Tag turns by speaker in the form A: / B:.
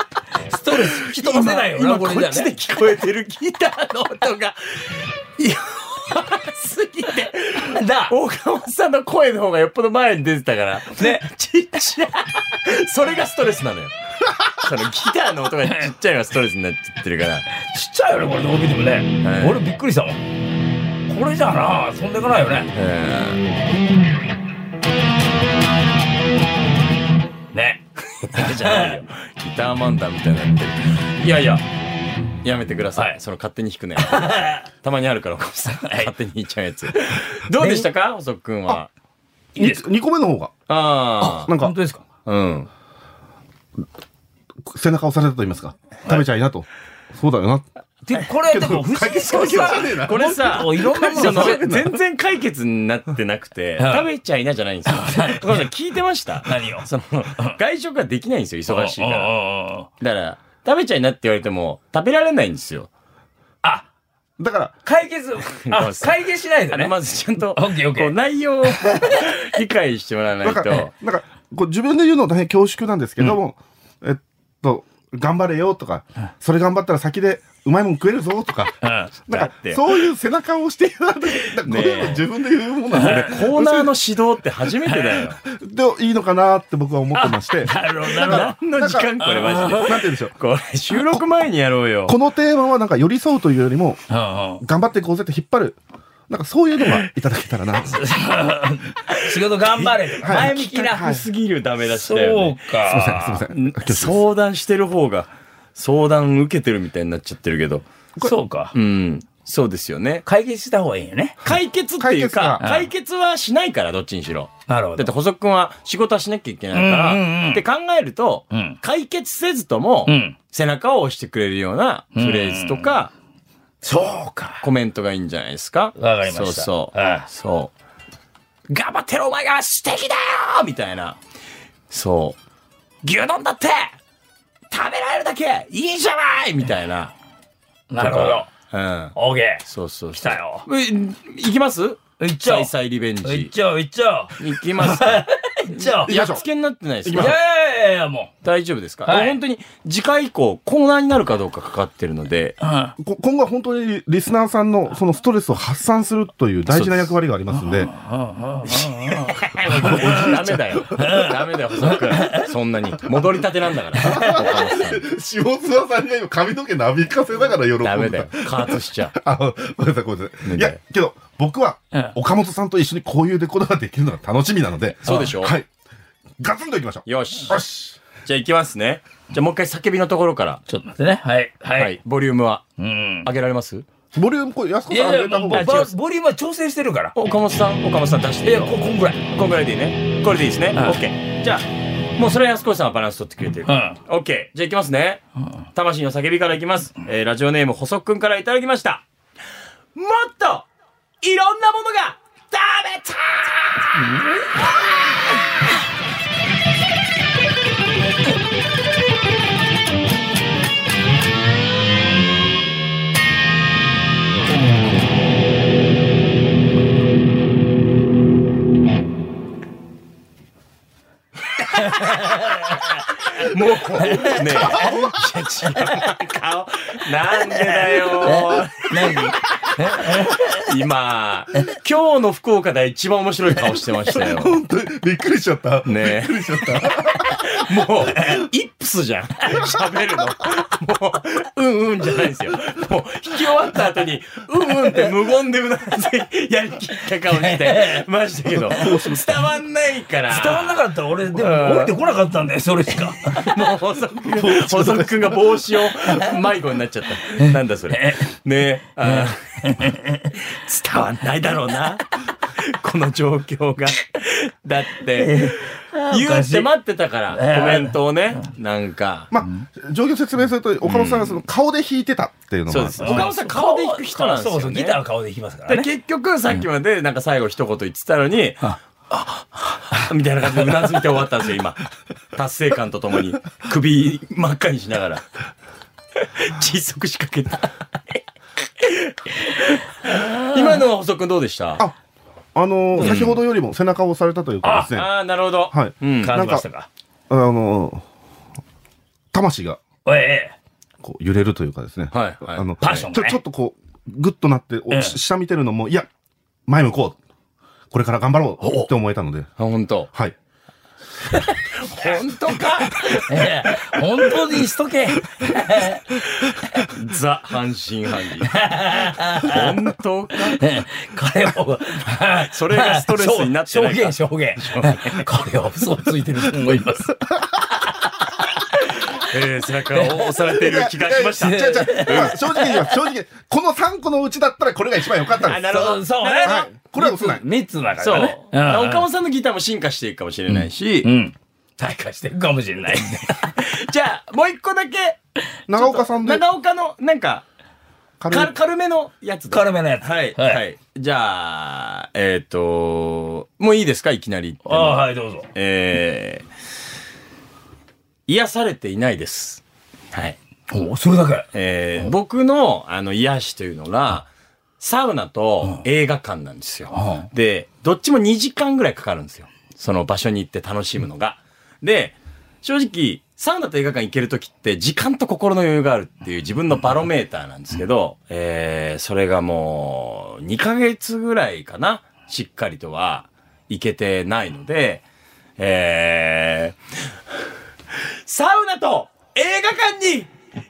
A: ストレス引き飛ばせないよな、
B: 今
A: こ
B: こ
A: れじゃ
B: っちで
A: ね。
B: 聞こえてるギターの音が、
A: すぎて。だ、
B: 大川さんの声の方がよっぽど前に出てたから。
A: ね、
B: ちっちゃ。それがストレスなのよ。そのギターの音がちっちゃいのがストレスになっちゃってるから。
A: ちっちゃいよね、これどう見てもね。
B: はい
A: 俺びっくりしたもん。これじゃあな、そんでかないよね。
B: うん
A: ね。
B: じゃないよ。ギターマンダみたいになってる。いやいや、やめてください。
A: はい
B: その勝手に弾くね。たまにあるから、お母さん。勝手に弾いちゃうやつ。どうでしたか細くくんは。
A: いいですか
C: 2個目の方が、
B: あ
C: なん か
A: 本当、ですか
B: あ。うん。
C: 背中押されたと言いますか。食べちゃいなと。そうだよな。
A: で、これ、
C: け
A: で
C: ど
A: も、不思
C: 解
A: 議
C: 決策じゃねえな
B: これさ、
A: いろんなも
B: そ
A: の
B: の
A: が
B: 全然解決になってなくて、
A: はい
B: 食べちゃいなじゃないんですよ。お母さん聞いてました
A: 何を
B: その、外食ができないんですよ、忙しいから。
A: ら。
B: だから、食べちゃいなって言われても、食べられないんですよ。
A: あ、
C: だから、
A: 解 決、あ、解決しない
B: あ
A: と
B: れ、
A: ね。
B: まずちゃんと、
A: オッケーオッケー
B: こう内容を理解してもらわな
C: ない んか、
B: と。
C: なんか、こう自分で言うの大変恐縮なんですけども、えっと、頑張れよとか、それ頑張ったら先でうまいもん食えるぞとか、
A: うん
C: なん
B: だ
C: か
B: って、
C: そういう背中を押していただく、なんかこれも自分で言うもんなんで、ね、
B: コーナーの指導って初めてだ よ。
C: でいいのかなって僕は思ってまして、
A: なるほど、なるほど。
B: 何の時間これマジで。
C: なんて言うんでしょう。
B: これ収録前にやろうよ。
C: このテーマはなんか寄り添うというよりも、
A: うんうん
C: 頑張っていこうぜって引っ張る。なんかそういうのがいただけたらな。
A: 仕事頑張れとか、
C: はい
A: 前向きな。
B: 高すぎるダメ出し
A: そう
B: だよね。
C: すい
A: か
C: ま。せん、恐縮ですい
B: 相談してる方が、相談受けてるみたいになっちゃってるけど。
A: そうか
B: う。ん。そうですよね。
A: 解決した方がいいよね。
B: 解決っていうか
C: 解決が、
B: 解決はしないから、どっちにしろ。
A: なるほ
B: だって、。細くんは仕事はしなきゃいけないか
A: うんうんう
B: ら、
A: ん
B: って考えると
A: うん、
B: 解決せずとも
A: うん、
B: 背中を押してくれるようなフレーズとか、
A: そうか。
B: コメントがいいんじゃないですか。
A: わかりました
B: そうそう
A: ああ。
B: そう。頑張ってるお前が素敵だよみたいな。そう。牛丼だって食べられるだけいいじゃないみたいな。
A: なるほど。
B: うん。
A: オーケ
B: そうそうそう。
A: 来たよ
B: え。いきます
A: ー。いっちゃお
B: 再
A: う。
B: 々リベン
A: いっ
B: ジ。
A: ちゃおう、いっちゃ
B: いきます。
A: おう。いっちゃおう。い
C: きま
B: や
C: しょう
B: っつけになってないです
A: や
B: よ
A: い。やいやいや、も
B: 大丈夫ですか、
A: はい
B: 本当に次回以降コーナーになるかどうかかかってるので、
A: う。うん。
C: こ今後は本当にリスナーさんのそのストレスを発散するという大事な役割がありますんで、
B: ダメだよ。 ダメだよ、細く。そんなに。戻りたてなんだから。
C: 塩沢さんが今髪の毛なびかせながら喜んだ
B: ダメだよ。加圧しちゃう。
C: あ、ごめんなさい、ごめんなさい。いや、けど、僕は
A: うん、
C: 岡本さんと一緒にこういうレコードができるのが楽しみなので。
B: そうでしょ
C: はい。ガツンといきましょう。
B: よし。
C: よし。
B: じゃあ行きますね。じゃあもう一回叫びのところから。
A: ちょっと待ってね。はい。は
B: はいい。。ボリュームは
A: うん。
B: 上げられます
C: ボリューム、これ、安子
A: い
C: さん
A: やい
C: 上
A: や、
C: げた
A: も
C: 方
A: う
C: が
A: ば
C: いいです
A: ボリュームは調整してるから。
B: お岡本さん、岡本さん出して
A: い
B: いい
A: や、
B: よ。
A: こ、こんぐらい。
B: こんぐらいでいいね。これでいいですね。オ
A: はい
B: ッケー。じゃあ、もうそれは安子さんはバランス取ってくれてる。
A: う
B: オ
A: ん
B: ッケー。じゃあ行きますね。魂の叫びからいきます。えーラジオネーム細くんからいただきました。もっといろんなものが食べたもう、ねえ。いや違う顔。なんでだよ。
A: 何
B: 今、今日の福岡で一番面白い顔してましたよ。
C: 本当にびっくりしちゃった。
B: ね
C: びっくりしちゃった。
B: もう、イップスじゃん。喋るの。もう、うんうんじゃないですよ。もう、引き終わった後に、うんうんって無言でうなずいて、やりきった顔してましたけど、伝わんないから。
A: 伝わんなかった俺、でも降りてこなかったんだよ、それしか。
B: もう細くん、 細くんが帽子を迷子になっちゃった。なんだそれ。ねえ。あー 伝わんないだろうな。この状況が。だって、言うって待ってたから、コメントをね。なんか。
C: まあ、状況説明すると、岡本さんがその顔で弾いてたっていうのも
B: そ
C: あ
B: う
C: る
B: です。岡本さん顔で弾く人なんです
A: そう
B: よ
A: そう、
B: ね。
A: ギターは顔で弾きますから
B: で
A: ね。
B: 結局さっきまでなんか最後一言言ってたのに、ああみたいな感じでうなずいて終わったんですよ、 今。達成感とともに、首真っ赤にしながら。窒息しかけ た。今の補足どうでしたあ
C: ああのー、先ほどよりも背中を押されたというかですね、あ
B: あー、なるほど。
C: はい
B: うん。
A: 感じましたか。
C: のー、魂が
A: おい、え
C: こう揺れるというかですね、
B: はいはい
C: あの
A: パッションがね
C: ちょちょっとこう、ぐっとなって、
A: ええ
C: おし下見てるのも、いや、前向こう。これから頑張ろうって思えたので、
B: あ、本当。
C: はい。
B: 本当か
A: えええ本当にしとけ。
B: ザ・半信半疑。本当か
A: 彼を、
B: それがストレスになってないか
A: 証証言、証言。彼は嘘をついてると思います。
B: えー、背中を押されている気がしました
C: い。やいや違う違うまあ正直に言います。正直、この3個のうちだったらこれが一番良かったん です。
B: あなるほど
A: そうね
B: なるほど
C: はい。これは嘘ない。
A: 三つだか
B: そう。
A: らね。んん
B: 岡本さんのギターも進化していくかもしれないし、
A: うん。退化していくかもしれない。
B: じゃあ、もう一個だけ、
C: 長岡さんで
B: 長岡の、なんか、
C: 軽い
B: か軽めの やつで
A: 軽めのやつ。
B: はい、
A: は
B: はいい。じゃあ、えっ、と、もういいですかいきなり。
A: ああ、はい、どうぞ。
B: えー、癒されていないです。はい。
A: おそれだけ。
B: えー僕のあの癒しというのが、サウナと映画館なんですよ。
A: う
B: で、どっちも2時間ぐらいかかるんですよ。その場所に行って楽しむのが。で、正直、サウナと映画館行けるときって時間と心の余裕があるっていう自分のバロメーターなんですけど、えー、それがもう2ヶ月ぐらいかなしっかりとは行けてないので、えー、サウナと映画館に